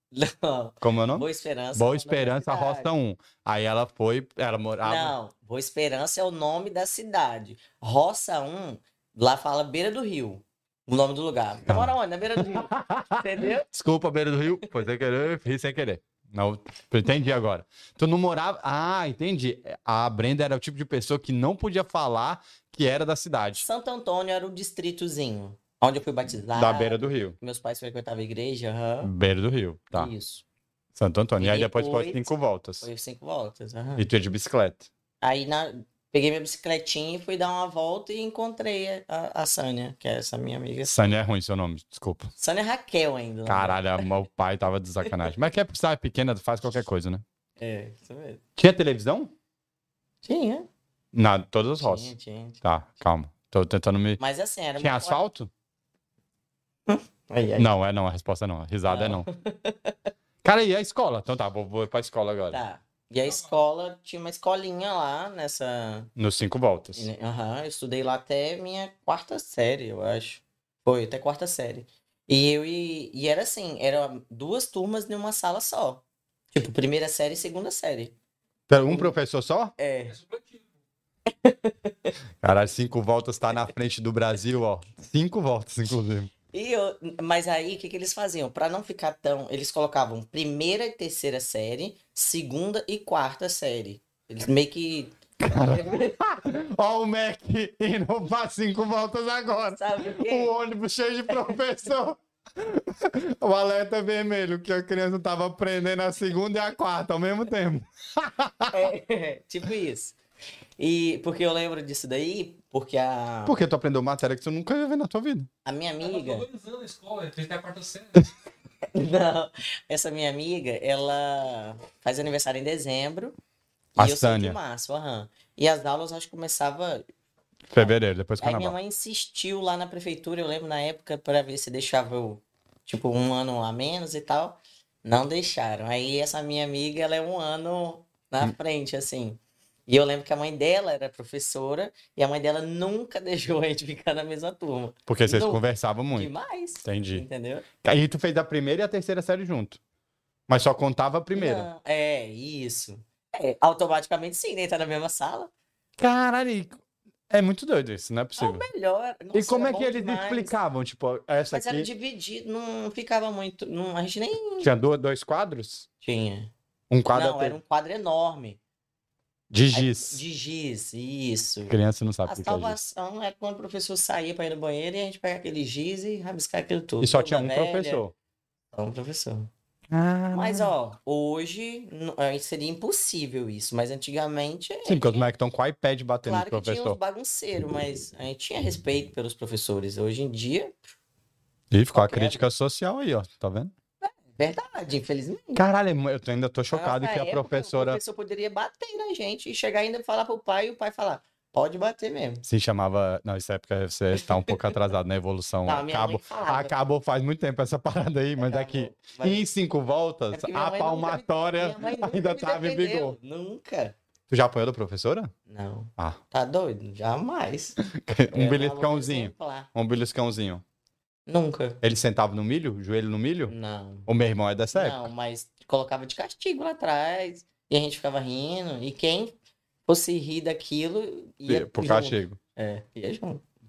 Não, Como é o nome? Boa Esperança. é o Boa nome da Esperança, cidade. Roça 1. Aí ela foi, ela morava. Não, Boa Esperança é o nome da cidade. Roça 1, lá fala Beira do Rio. O nome do lugar. Tá. Você mora onde? Na beira do rio. Entendeu? Desculpa, beira do rio. Foi sem querer, fiz sem querer. Não, entendi agora. Tu não morava. Ah, entendi. A Brenda era o tipo de pessoa que não podia falar que era da cidade, Santo Antônio era o distritozinho. Onde eu fui batizado. da beira do rio. Meus pais frequentavam a igreja. aham. Beira do rio, tá. Isso. Santo Antônio. E aí E depois foi depois- cinco voltas. Foi cinco voltas. aham. E tu ia de bicicleta. Aí na- peguei minha bicicletinha e fui dar uma volta e encontrei a, a Sânia, que é essa minha amiga. Sânia é ruim seu nome, desculpa. Sânia Raquel ainda. né? Caralho, a- o pai tava de sacanagem. Mas que é porque você é pequena, tu faz qualquer coisa, né? É, isso mesmo. Tinha televisão? Tinha. Na todas as Tinha, roças. tinha. Tá, calma. Tô tentando me. Mas assim, era Tinha muito- asfalto? Aí, aí. Não, é não, a resposta é não. A risada é não. Cara, e a escola? Então tá, vou, vou ir pra escola agora. Tá. E a escola, tinha uma escolinha lá nessa. Nos cinco voltas. Aham, eu estudei lá até minha quarta série, eu acho. Foi, até quarta série. E eu e. E era assim, eram duas turmas numa sala só. Tipo, primeira série e segunda série. Pera, Um professor só? É. É supletivo. Caralho, cinco voltas tá na frente do Brasil, ó. Cinco voltas, inclusive. E eu, mas aí, o que que eles faziam? Pra não ficar tão. Eles colocavam primeira e terceira série, segunda e quarta série. Eles meio que. Ó, o Mac indo pra cinco voltas agora. Sabe o O quê? Um ônibus cheio de professor. o alerta é vermelho, que a criança tava aprendendo a segunda e a quarta ao mesmo tempo. É, tipo isso. E porque eu lembro disso daí, porque a, Porque tu aprendeu matéria que tu nunca ia ver na tua vida. a minha Tava amiga. organizando a escola, fez até a quarta série. Não, essa minha amiga, ela faz aniversário em dezembro. A e eu sou de Sânia. março, aham. E as aulas acho que começava. Fevereiro, depois do Aí minha carnaval. mãe insistiu lá na prefeitura, eu lembro na época, pra ver se deixava eu, tipo, um ano a menos e tal. Não deixaram. Aí essa minha amiga, ela é um ano Hum. na frente, assim. E eu lembro que a mãe dela era professora e a mãe dela nunca deixou a gente ficar na mesma turma. Porque vocês Não. conversavam muito. Demais. Entendi. Entendeu? Aí tu fez a primeira e a terceira série junto. Mas só contava a primeira. Não, é, isso. É, automaticamente sim, né? Tá na mesma sala. Caralho, e- é muito doido isso, não é É o possível. melhor. E Nossa, como era é que bom eles demais. explicavam? Tipo, essa Mas era aqui dividido, não ficava muito. Não, a gente nem tinha do- dois quadros? tinha. Um quadro não, até- era um quadro enorme. de Aí- giz. De giz, isso. Criança não sabe A o que é giz. salvação é quando o professor saía pra ir no banheiro e a gente pega aquele giz e rabiscar aquilo tudo. E só Turma tinha um velha, professor. só um professor. Ah, Mas, ó, hoje n- é, seria impossível isso, mas antigamente. Sim, porque os moleques estão com o iPad batendo Claro no que tinha professor. uns bagunceiros, mas a gente tinha respeito pelos professores. Hoje em dia, E ficou a Qualquer- crítica social aí, ó. Tá vendo? verdade, infelizmente. Caralho, eu tô- ainda tô chocado Nessa que a época, Ah, é, O professora professor poderia bater na gente e chegar ainda e falar pro pai e o pai falar: pode bater mesmo. se chamava. Não, essa época você está um pouco atrasado na evolução. Não, a minha Acabou. mãe falava. "Tá Acabou faz muito tempo essa parada aí, mas é aqui. Mas Em cinco voltas, É porque minha a mãe nunca me- palmatória minha mãe nunca ainda me tava em vigor. defendeu, Nunca. Tu já apanhou da professora? Não. Ah. Tá doido? Jamais. Eu Um era beliscãozinho. uma aluna exemplar. Um beliscãozinho. Nunca. Ele sentava no milho? Joelho no milho? Não. O meu irmão é dessa época. Hum. Não, mas colocava de castigo lá atrás. E a gente ficava rindo. E quem fosse rir daquilo ia Por junto. castigo. É, ia junto.